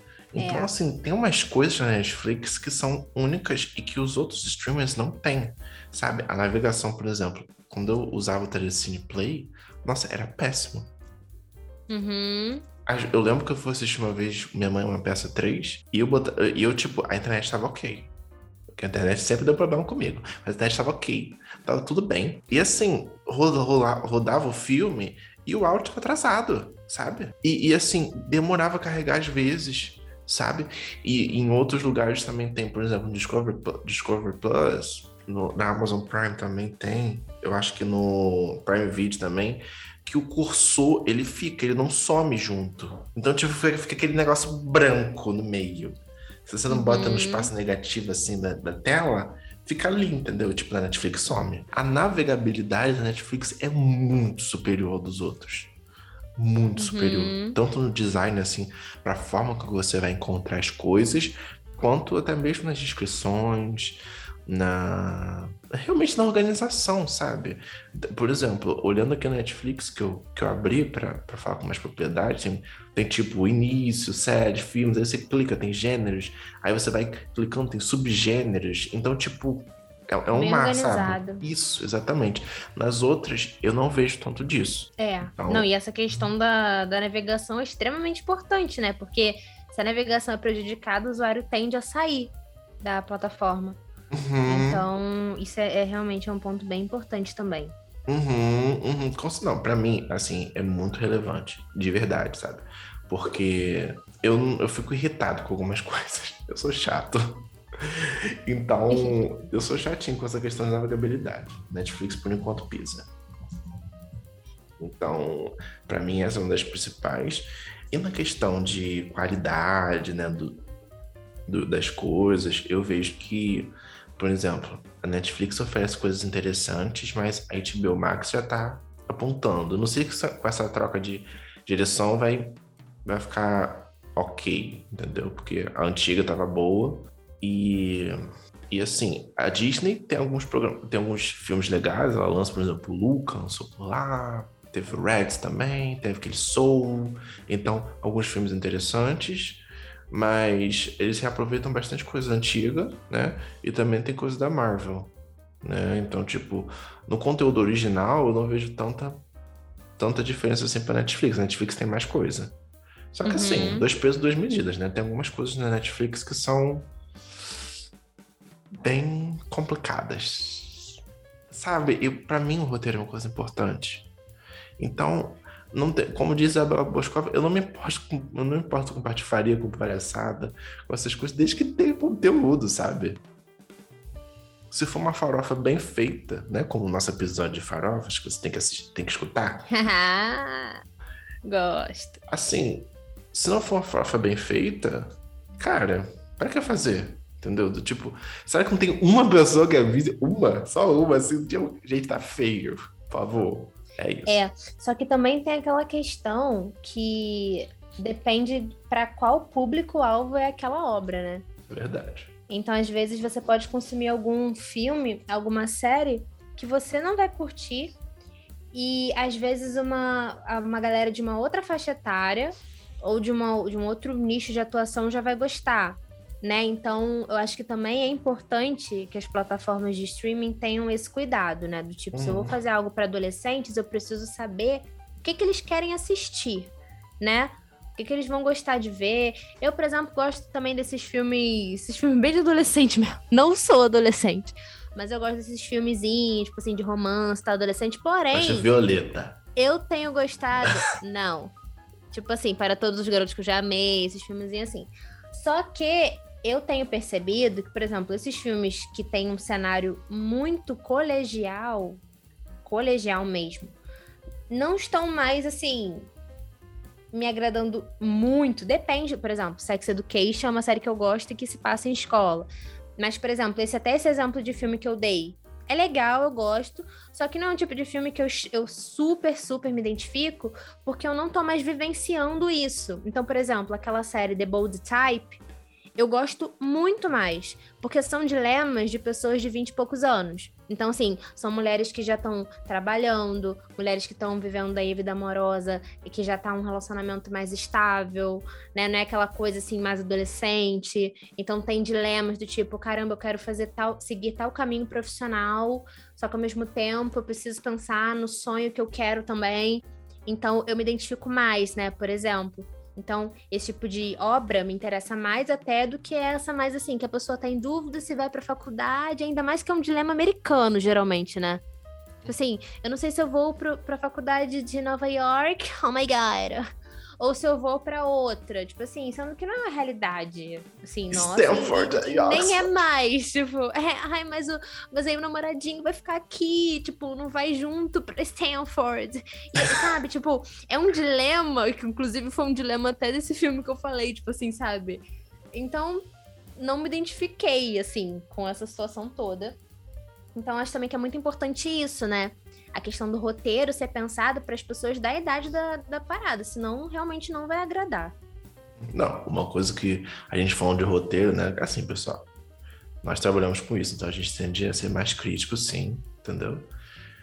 Então, é. assim, tem umas coisas na Netflix que são únicas e que os outros streamers não têm. Sabe? A navegação, por exemplo, quando eu usava o Telecine Play, nossa, era péssimo. Uhum. Eu lembro que eu fui assistir uma vez Minha Mãe Uma Peça 3 e eu, bot... e eu tipo, a internet tava ok. Porque a internet sempre deu problema comigo. Mas a internet tava ok. Tava tudo bem. E assim, roda, roda, rodava o filme e o áudio tava atrasado, sabe? E, e, assim, demorava a carregar às vezes, sabe? E, e em outros lugares também tem, por exemplo, no Discovery, Discovery Plus, no, na Amazon Prime também tem. Eu acho que no Prime Video também que o cursor ele fica, ele não some junto. Então, tipo, fica aquele negócio branco no meio. Se você não uhum. bota no uhum. espaço negativo assim da, da, tela, fica ali, entendeu? Tipo, na Netflix some. A navegabilidade da Netflix é muito superior dos outros. Muito uhum. superior. Tanto no design, assim, pra forma que você vai encontrar as coisas, quanto até mesmo nas descrições na realmente na organização, sabe? Por exemplo, olhando aqui na Netflix que eu, que eu abri para falar com mais propriedade, tem, tem tipo início, série, filmes, aí você clica, tem gêneros, aí você vai clicando, tem subgêneros, então tipo é, é um mar, sabe? Isso, exatamente. Nas outras, eu não vejo tanto disso. É. Então... Não, e essa questão da, da navegação é extremamente importante, né? Porque se a navegação é prejudicada, o usuário tende a sair da plataforma. Uhum. Então, isso é, é, realmente é um ponto bem importante também. Uhum, uhum. Não, pra mim, assim, é muito relevante, de verdade, sabe? Porque eu, eu fico irritado com algumas coisas. Eu sou chato. Então, eu sou chatinho com essa questão de navegabilidade. Netflix, por enquanto, pisa. Então, para mim, essa é uma das principais. E na questão de qualidade, né, do, do, das coisas, eu vejo que, por exemplo, a Netflix oferece coisas interessantes, mas a HBO Max já tá apontando. Não sei se com essa troca de direção vai, vai ficar ok, entendeu? Porque a antiga tava boa e e assim, a Disney tem alguns programas, tem alguns filmes legais, ela lança, por exemplo, Luca, lançou por lá, teve Reds também, teve aquele Soul, então alguns filmes interessantes, mas eles reaproveitam bastante coisa antiga, né? E também tem coisa da Marvel, né? Então, tipo, no conteúdo original eu não vejo tanta tanta diferença assim para Netflix. A Netflix tem mais coisa. Só que assim, uhum. assim, dois pesos, duas medidas, né? Tem algumas coisas na Netflix que são bem complicadas. Sabe? E para mim o roteiro é uma coisa importante. Então, não tem, como diz a Bela Boscov, eu não me importo com, eu não me importo com patifaria, com palhaçada, com essas coisas, desde que tenha conteúdo, sabe? Se for uma farofa bem feita, né? Como o nosso episódio de farofas, que você tem que assistir, tem que escutar. Gosto. Assim, se não for uma farofa bem feita, cara, para que fazer? Entendeu? Do tipo, será que não tem uma pessoa que avise? Uma? Só uma, assim, tipo, gente, tá feio, por favor. É isso. É, só que também tem aquela questão que depende para qual público-alvo é aquela obra, né? Verdade. Então, às vezes, você pode consumir algum filme, alguma série que você não vai curtir, e às vezes uma, uma galera de uma outra faixa etária ou de, uma, de um outro nicho de atuação já vai gostar né? Então, eu acho que também é importante que as plataformas de streaming tenham esse cuidado, né? Do tipo, uhum. se eu vou uhum. fazer algo para adolescentes, eu preciso saber o que, que eles querem assistir, né? O que, que eles vão gostar de ver. Eu, por exemplo, gosto também desses filmes, esses filmes bem de adolescente mesmo. Não sou adolescente, mas eu gosto desses filmezinhos, tipo assim, de romance, tá adolescente. Porém, Acho Violeta. Eu tenho gostado, não. Tipo assim, para todos os garotos que eu já amei, esses filmezinhos assim. Só que eu tenho percebido que, por exemplo, esses filmes que têm um cenário muito colegial, colegial mesmo, não estão mais assim me agradando muito. Depende, por exemplo, Sex Education é uma série que eu gosto e que se passa em escola. Mas, por exemplo, esse até esse exemplo de filme que eu dei é legal, eu gosto, só que não é um tipo de filme que eu, eu super, super me identifico, porque eu não tô mais vivenciando isso. Então, por exemplo, aquela série The Bold Type, eu gosto muito mais, porque são dilemas de pessoas de 20 e poucos anos. Então, assim, são mulheres que já estão trabalhando, mulheres que estão vivendo aí vida amorosa e que já tá um relacionamento mais estável, né? Não é aquela coisa assim mais adolescente. Então tem dilemas do tipo, caramba, eu quero fazer tal, seguir tal caminho profissional, só que ao mesmo tempo eu preciso pensar no sonho que eu quero também. Então eu me identifico mais, né? Por exemplo, então, esse tipo de obra me interessa mais até do que essa mais assim, que a pessoa tá em dúvida se vai pra faculdade, ainda mais que é um dilema americano, geralmente, né? Tipo assim, eu não sei se eu vou pro, pra faculdade de Nova York, oh my god, ou se eu vou para outra. Tipo assim, sendo que não é uma realidade. Assim, nossa. Stanford, nem, nem é mais. Tipo, é, ai, mas, o, mas aí o namoradinho vai ficar aqui, tipo, não vai junto pra Stanford. E, sabe, tipo, é um dilema, que inclusive foi um dilema até desse filme que eu falei, tipo assim, sabe? Então, não me identifiquei, assim, com essa situação toda. Então, acho também que é muito importante isso, né? A questão do roteiro ser pensado para as pessoas da idade da, da parada, senão realmente não vai agradar. Não, uma coisa que a gente falando de roteiro, né? Assim, pessoal, nós trabalhamos com isso, então a gente tende a ser mais crítico, sim, entendeu?